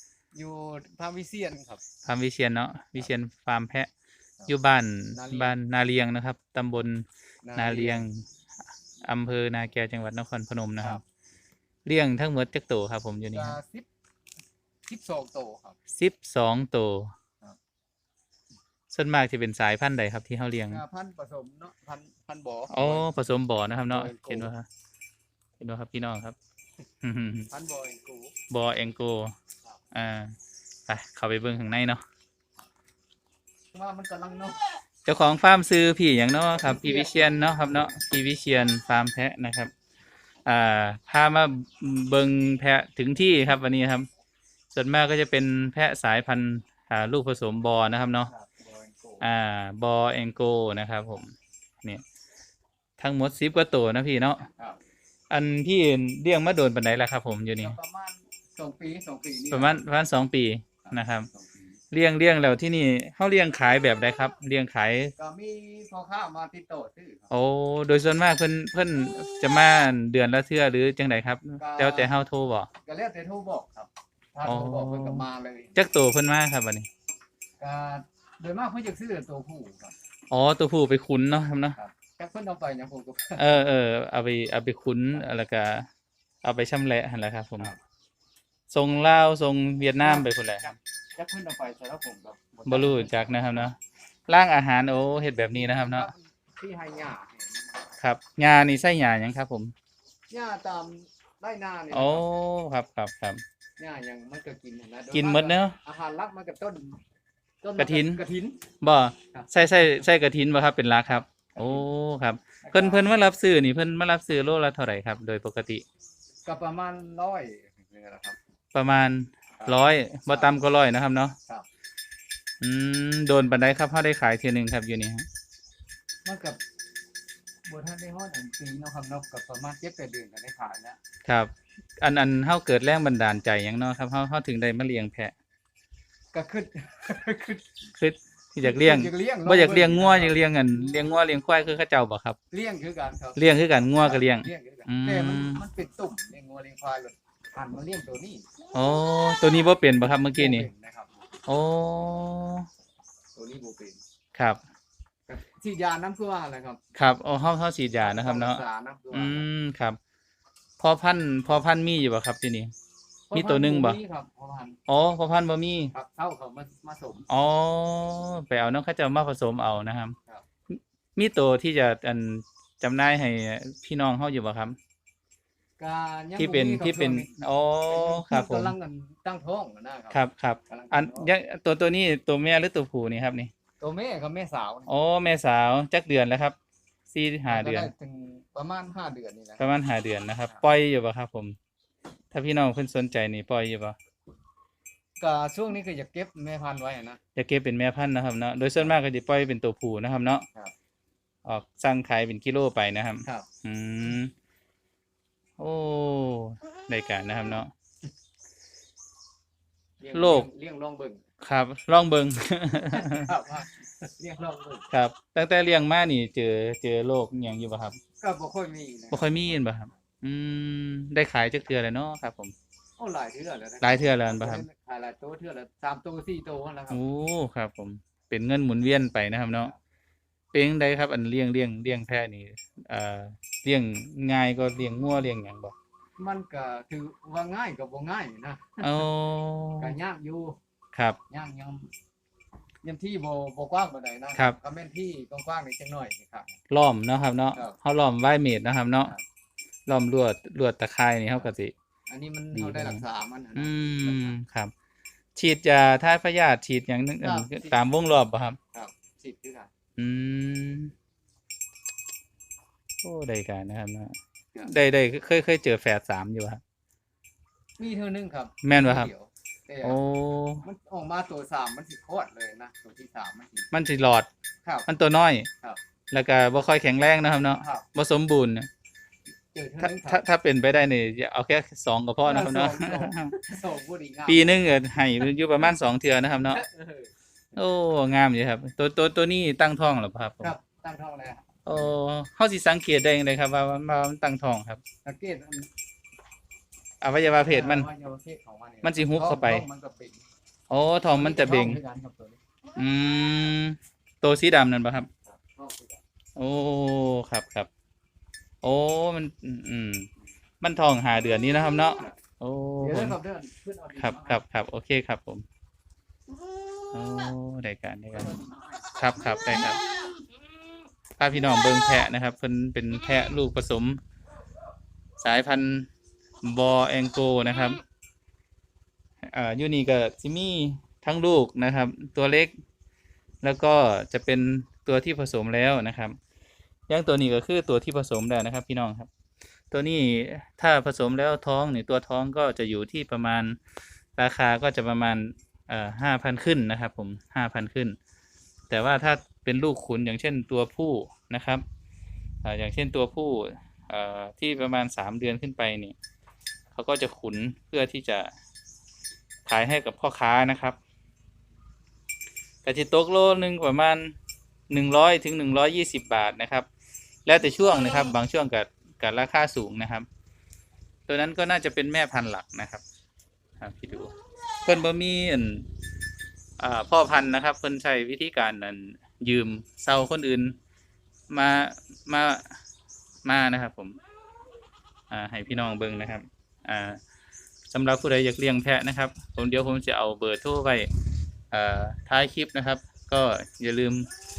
อยู่พาวิเซียนครับฟาร์มวิเชียนเนาะวิเชียนฟาร์มแพะ อยู่บ้านนาเลียงบ้านนาเลียงนะครับตำบลนาเลียงอำเภอนาแกจังหวัดนครพนมนะคครัรับบเลี้ยงทั้งหมดจักโตครับ ผมอยู่นี่จะครับสิบสิบสองโตครับสิบสองโตครับส่วนมากจะเป็นสายพันธุ์ใดครับที่เขาเลี้ยงอ่าพันธุ์ผสมเนาะพันธุ์พันธุ์บ่ออ๋อผสมบ่อนะครับ เนาะบ่อเอ็นโกเห็นว่าเห็นว่าครับพี่น้องครับพันธุ์บ่อเองกูบ่อเองโกครับอ่าไปเข้าไปเบิ่งข้างในเนาะว่ามันกำลังเนาะเจ้าของฟาร์มซื้อพี่อย่างเนาะครับพี่วิเชียนเนาะครับเนาะพี่วิเชียนฟาร์มแพะนะครับ อ่าพามาเบิงแพะถึงที่ครับวันนี้ครับ ส่วนมากก็จะเป็นแพะสายพันธุ์อ่าลูกผสมบอนะครับเนาะครับบ่อเองกูอ่าบอเองโกนะครับ ผมเนี่ยทั้งหมดสิบกว่าตัวนะพี่เนาะครับ อันพี่เลี้ยงมาโดนปันไดแล้วครับ ผมอยู่นี่ก็ประมาณสองปีสองปีนี่ประมาณประมาณสองปีนะครับ สองปีเลี้ยงเลี้ยงแล้วที่นี่เขาเลี้ยงขายแบบใดครับเลี้ยงขาย ก็มีพ่อค้ามาติดต่อซื้อครับ โอ้ โดยส่วนมากเพิ่นเพิ่นจะมาเดือนละเทื่อหรือจังไดครับ ก็ แล้วแต่เฮาโทรบ่ ก็แล้วแต่โทรบอกครับ ถ้าอ๋อโทรบอกเพิ่นก็มาเลยจักโตเพิ่นมาครับบัดนี้ ก็โดยมากเพิ่นจะซื้อตัวผู้ครับ อ๋อ ตัวผู้ไปคุ้นเนาะครับเนาะ ครับ แต่เพิ่นเอาไปยังผมก็ เออเออเอาไปเอาไปคุ้นแล้วก็เอาไปชำแหละหั่นแหละครับ ผมครับส่งลาวส่งเวียดนามไปพุ่นแหละครับจักเพิ่นเอาไปแต่แล้วผมก็บ่รู้จักนะครับเนาะร่างอาหารโอ้เฮ็ดแบบนี้นะครับเนาะที่ให้หญ้าครับหญ้านี่ใส่หญ้าหยังครับ ผมหญ้าตามไร่นาเนี่ยโอ้ครับครับครับหญ้ายังมันก็กินนะโดยกินหมดเนาะ อาหารหลักมันก็ต้นต้นกระถิน กระถิน บ่ครับ ใส่ใส่ใส่กระถินบ่ครับเป็นหลักครับ โอ้ครับเพิ่นเพิ่นมารับซื้อนี่เพิ่นมารับซื้อโลละเท่าไหร่ครับ โดยปกติ ก็ประมาณร้อยนี่แหละครับ ประมาณร้อยบ่ต่ำก็ร้อยนะครับเนาะครับ อืมโดนปานใดครับเฮาได้ขายเทื่อหนึงครับอยู่นี่ฮะมันกับบัท่านได้ฮอดอันปีเนาะครับเนาะกับประมาณเจ็ดแปดเดือนก็ได้ขายแล้วครับ อันอันเฮาเกิดแรงบันดาลใจหยังเนาะครับเฮาเฮาถึงได้มาเลี้ยงแพะก็ขึ้น ขึ้น คือที่ อยากเลี้ยงอยากเลี้ยงบ่อยากเลี้ยงงัวอยากเลี้ยงอันเลี้ยงงัวเลี้ยงควายคือเขาเจ้าบ่ครับเลี้ยงคือกันครับเลี้ยงคือกันงัวก็เลี้ยงเลี้ยงคือกันอืมแต่มันมันเป็นตุ่มเลี้ยงงัวเลี้ยงควายเลยหันมาเลี้ยงตัวนี้อ๋อตัวนี้บ่เป็นบ่ครับเมื่อกี้นี่บ่เป็นะครับโอ้ตัวนี้บ่เป็นครับก็ฉีดยาน้ำคือว่าอะไรครับ ครับอ๋อเฮาเฮาฉีดยานะครับเนาะรักษาน้ำคือว่าอืมครับพอพันธุ์พอพันธุ์มีอยู่บ่ครับที่นี่มีตัวหนึ่งบ่มีครับประมาณอ๋อพอพันธุ์บ่มีครับเข้าเขา มามาสม อ๋อไปเอาน้องเขาเจะมาผสมเอานะครับ ครับ มีตัวที่จะอันจำหน่ายให้พี่น้องเฮาอยู่บ่ครับก็ยังที่เป็นบ่มีครับที่เป็นช่วงนี้อ๋อครับผมกำลังกันตั้งท้องนะครับครับครับ กำลังอันตั้งท้องยังตัวตัวนี้ตัวแม่หรือตัวผู้นี่ครับนี่ตัวแม่กับแม่สาวอ๋อแม่สาวจักเดือนแล้วครับสี่ห้าเดือน ก็ถึงประมาณห้าเดือนนี่แหละประมาณห้าเดือนนะครับครับ ปล่อยอยู่บ่ครับผม ถ้าพี่น้องเพิ่นสนใจนี่ปล่อยอยู่บ่ ก็ช่วงนี้ก็อยากเก็บแม่พันธุ์ไว้อะนะ จะเก็บเป็นแม่พันธุ์นะครับเนาะโดยส่วนมากก็จะปล่อยเป็นตัวผู้นะครับ เนาะครับ ออกสั่งขายเป็นกิโลไปนะครับ ครับ อืมโอ้ได้การนะครับ เนาะเลี้ยงโลก เลี้ยงลองเบิ่งครับลองเบิง ครับว่าเลี้ยงลองเบิ่งครับ ตั้งแต่เลี้ยงมานี่ เจอเจอโรคอหย่างอยู่ป่ะครับก็บ่ค่อยมีนะบ่ค่อยมีเห็นป่ะครับ อืม ได้ขายจักเทื่อแล้วเนาะครับ ผมโอ้หลายเทื่อแล้วนะหลายเทื่อแล้วป่ะครับขายหลายตัวเทื่อละสามตัวสี่ตัวนั่นแหละครับโอ้ครับ ผมเป็นเงินหมุนเวียนไปนะครับ เนาะเป็นจั่งใดครับ อันเลี้ยงเลี้ยงเลี้ยงแพะนี่เอ่อเลี้ยงง่ายก็เลี้ยงงัวเลี้ยงหยังบ่มันก็ถือว่าง่ายกับบ่ง่ายนะโอ้ก็ยากอยู่ครับยากยำยำที่บ่บ่กว้างปานใดนะครับก็แม่นที่กว้างๆนี่จังหน่อยสิครับล้อมเนาะครับ เนาะครับเฮาล้อมไว้เมตรนะครับ เนาะครับล้อมลวดลวดตะไคร้นี่เฮาก็สิ อันนี้มันดีเราได้นะรักษามันนะ อืมครับ ฉีดยาทายพยาธิฉีดอย่างนึงครับอันตามวงรอบป่ะครับ ครับสิบคือกัน อืมโอ้ได้การนะครับนะครับ ได้ได้เคยเคยเจอแฝดสามอยู่ครับ มีเท่านึงครับแม่นบ่ครับ เดียวแต่โอ้มันออกมาตัวสามมันสิโคตรเลยนะตัวที่สามมันสิมันสิหลอด ครับ มันตัวน้อย ครับ แล้วก็บ่ค่อยแข็งแรงนะครับเนาะครับ บ่สมบูรณ์นะ เจอเท่าถ้านึงคถ้ารับถ้าเป็นไปได้นี่อย่าเอาแค่สองก็พอนะครับเนาะสองสองสองบ่ดีงามปีหนึงก็ให้อยู่ประมาณสองเทื่อนะครับเนาะเออโอ้งามอยู่ครับ ตัวตัวตัวนี้ตั้งท้องหรือเปล่าครับผมครับตั้งท้องแล้วโโอ้เฮาสิสังเกตได้จังไดครับว่าว่ามันตั้งท้องครับสังเกตอันอวัยวะเพศมัน อวัยวะเพศของมันเยมันสิฮุบเข้าไป ท้องมันก็เบ่งโอ้ท้องมันจะเบ่ง ท้อคือกันครับตัวนี้อืมตัวสีดำนั่นป่ะครับท้องคือกันโอ้ ครับครับ โอ้มันอืมอืมมันทองหาเดือนนี้นะครับเนาะโอ้เดี๋ยวผเด้มอครับเด้อขึ้นเอาดินครับครับครับโอเคครับผมโอ้ได้การได้การครับครับได้ครับพาพี่น้องเบิงแพะนะครับ เพิ่นเป็นแพะลูกผสม สายพันธุ์บอแองโกนะครับอ่ายูนี่ก็ซิมีทั้งลูกนะครับ ตัวเล็ก แล้วก็จะเป็นตัวที่ผสมแล้วนะครับอ ย่างตัวนี้ก็คือตัวที่ผสมแล้วนะครับพี่น้องครับ ตัวนี้ถ้าผสมแล้วท้องเนี่ยตัวท้องก็จะอยู่ที่ประมาณราคาก็จะประมาณเอ่อห้าพันขึ้นนะครับ ผมห้าพันขึ้น แต่ว่าถ้าเป็นลูกขุนอย่างเช่นตัวผู้นะครับออย่างเช่นตัวผู้ที่ประมาณสามเดือนขึ้นไปเนี่ยเขาก็จะขุนเพื่อที่จะขายให้กับพ่อค้านะครับกะจิตกโลหนึ่งประมาณหนึ่งร้อยถึงหนึ่งร้อยยี่สิบบาทนะครับ แล้วแต่ช่วงนะครับ บางช่วงกับกับราคาสูงนะครับ ตัวนั้นก็น่าจะเป็นแม่พันธุ์หลักนะครับครับพี่ดู เพิ่นบ่มีอันอ่าพ่อพันธุ์นะครับ เพิ่นใช้วิธีการนั้นยืมเซาคนอื่น มามามานะครับ ผม อ่าให้พี่น้องเบิ่งนะครับ อ่าสำหรับผู้ใดอยากเลี้ยงแพะนะครับ ผมเดี๋ยวผมจะเอาเบอร์โทรไว้อ่าท้ายคลิปนะครับ ก็อย่าลืม